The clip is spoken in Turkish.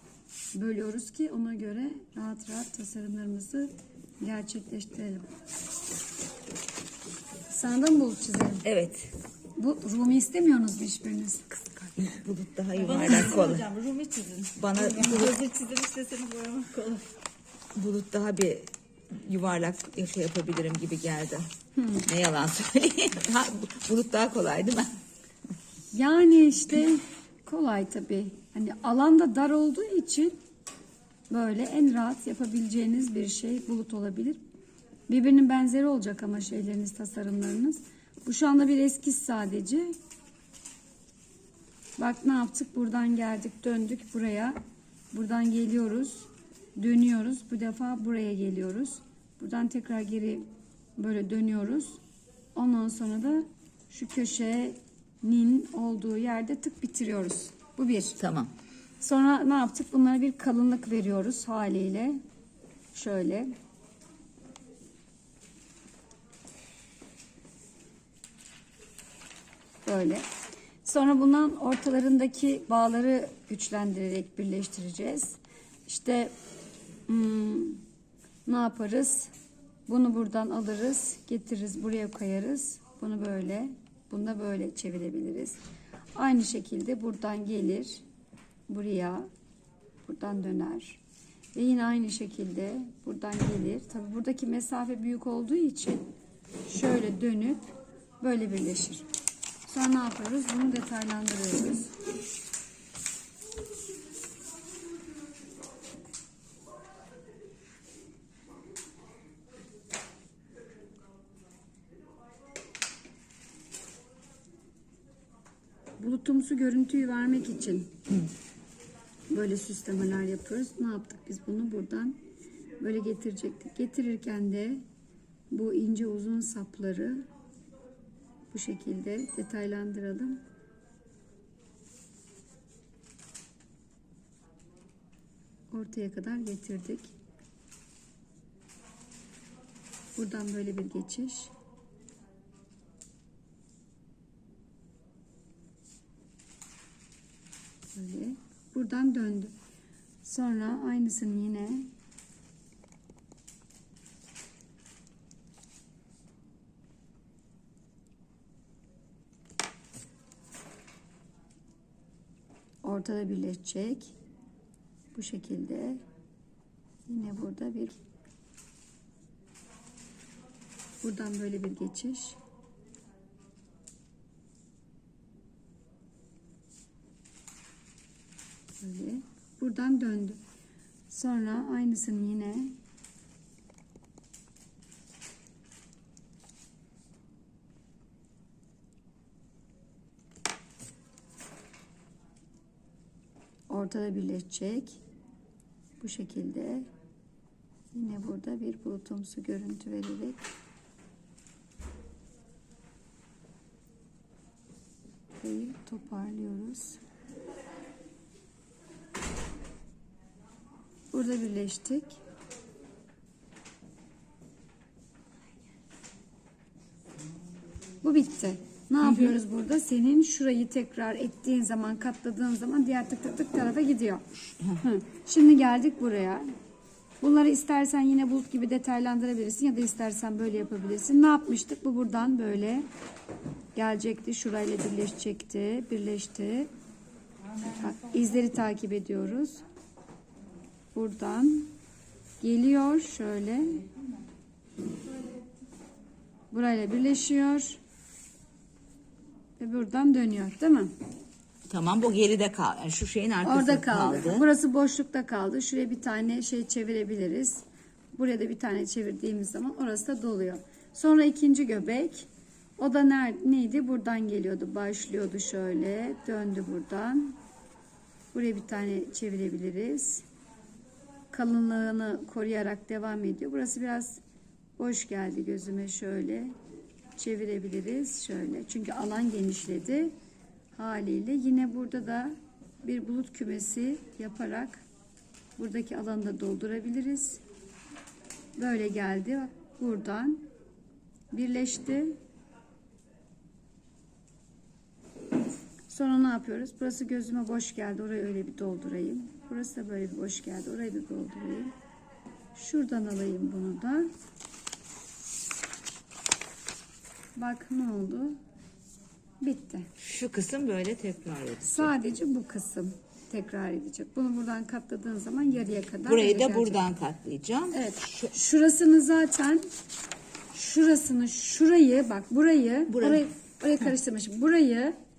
bölüyoruz ki ona göre rahat rahat tasarımlarımızı gerçekleştirelim. Mı bulut çizelim? Evet. Bu Rumi istemiyorsunuz mu hiçbiriniz? Bulut daha Bana yuvarlak çizin hocam. Rumi çizin. Bana bulut, Gözü çizim isteseniz boyamak kolay. bulut daha bir yuvarlak şey yapabilirim gibi geldi. Ne yalan söyleyeyim. Bulut daha kolay değil mi? Yani işte kolay tabii. Hani alanda dar olduğu için böyle en rahat yapabileceğiniz bir şey bulut olabilir. Birbirinin benzeri olacak ama şeyleriniz, tasarımlarınız. Bu şu anda bir eskiz sadece. Bak ne yaptık? Buradan geldik, döndük buraya. Buradan geliyoruz, dönüyoruz. Bu defa buraya geliyoruz. Buradan tekrar geri böyle dönüyoruz. Ondan sonra da şu köşenin olduğu yerde tık bitiriyoruz. Bu bir. Tamam. Sonra ne yaptık? Bunlara bir kalınlık veriyoruz haliyle. Şöyle. Böyle. Sonra bundan ortalarındaki bağları güçlendirerek birleştireceğiz. İşte hmm, ne yaparız? Bunu buradan alırız, getiririz, buraya koyarız. Bunu böyle, bunu da böyle çevirebiliriz. Aynı şekilde buradan gelir, buraya, buradan döner. Ve yine aynı şekilde buradan gelir. Tabi buradaki mesafe büyük olduğu için şöyle dönüp böyle birleşir. Sonra ne yapıyoruz? Bunu detaylandırıyoruz. Bulutumsu görüntüyü vermek için böyle süslemeler yapıyoruz. Ne yaptık biz bunu buradan böyle getirecektik. Getirirken de bu ince uzun sapları bu şekilde detaylandıralım. Ortaya kadar getirdik. Buradan böyle bir geçiş. Böyle. Buradan döndü. Sonra aynısını yine ortada birleşecek. Bu şekilde yine burada bir buradan böyle bir geçiş. Böyle. Buradan döndü. Sonra aynısını yine ortada birleşecek. Bu şekilde yine burada bir bulutumsu görüntü vererek toparlıyoruz. Burada birleştik. Bu bitti. Ne yapıyoruz burada? Senin şurayı tekrar ettiğin zaman, katladığın zaman diğer tık tık tık tarafa gidiyor. Hı. Şimdi geldik buraya. Bunları istersen yine bulut gibi detaylandırabilirsin ya da istersen böyle yapabilirsin. Ne yapmıştık? Bu buradan böyle gelecekti. Şurayla birleşecekti. Birleşti. İzleri takip ediyoruz buradan geliyor şöyle burayla birleşiyor ve buradan dönüyor değil mi? Tamam bu geride kaldı. Yani şu şeyin arkasında Orada kaldı. Burası boşlukta kaldı. Şuraya bir tane şey çevirebiliriz. Buraya da bir tane çevirdiğimiz zaman orası da doluyor. Sonra ikinci göbek. O da ner neydi? Buradan geliyordu. Başlıyordu şöyle. Döndü buradan. Buraya bir tane çevirebiliriz. Kalınlığını koruyarak devam ediyor. Burası biraz boş geldi gözüme şöyle. Çevirebiliriz şöyle. Çünkü alan genişledi haliyle. Yine burada da bir bulut kümesi yaparak buradaki alanı da doldurabiliriz. Böyle geldi. Buradan birleşti. Sonra ne yapıyoruz? Burası gözüme boş geldi. Orayı öyle bir doldurayım. Burası da böyle bir boş geldi. Orayı da doldurayım. Şuradan alayım bunu da. Bak ne oldu? Bitti. Şu kısım böyle tekrar edeceğiz. Sadece bu kısım tekrar edecek. Bunu buradan katladığın zaman yarıya kadar Burayı da gelecek. buradan katlayacağım. Evet. Şurasını zaten şurasını şurayı bak burayı Burayı. orayı oraya karıştırmışım. Burayı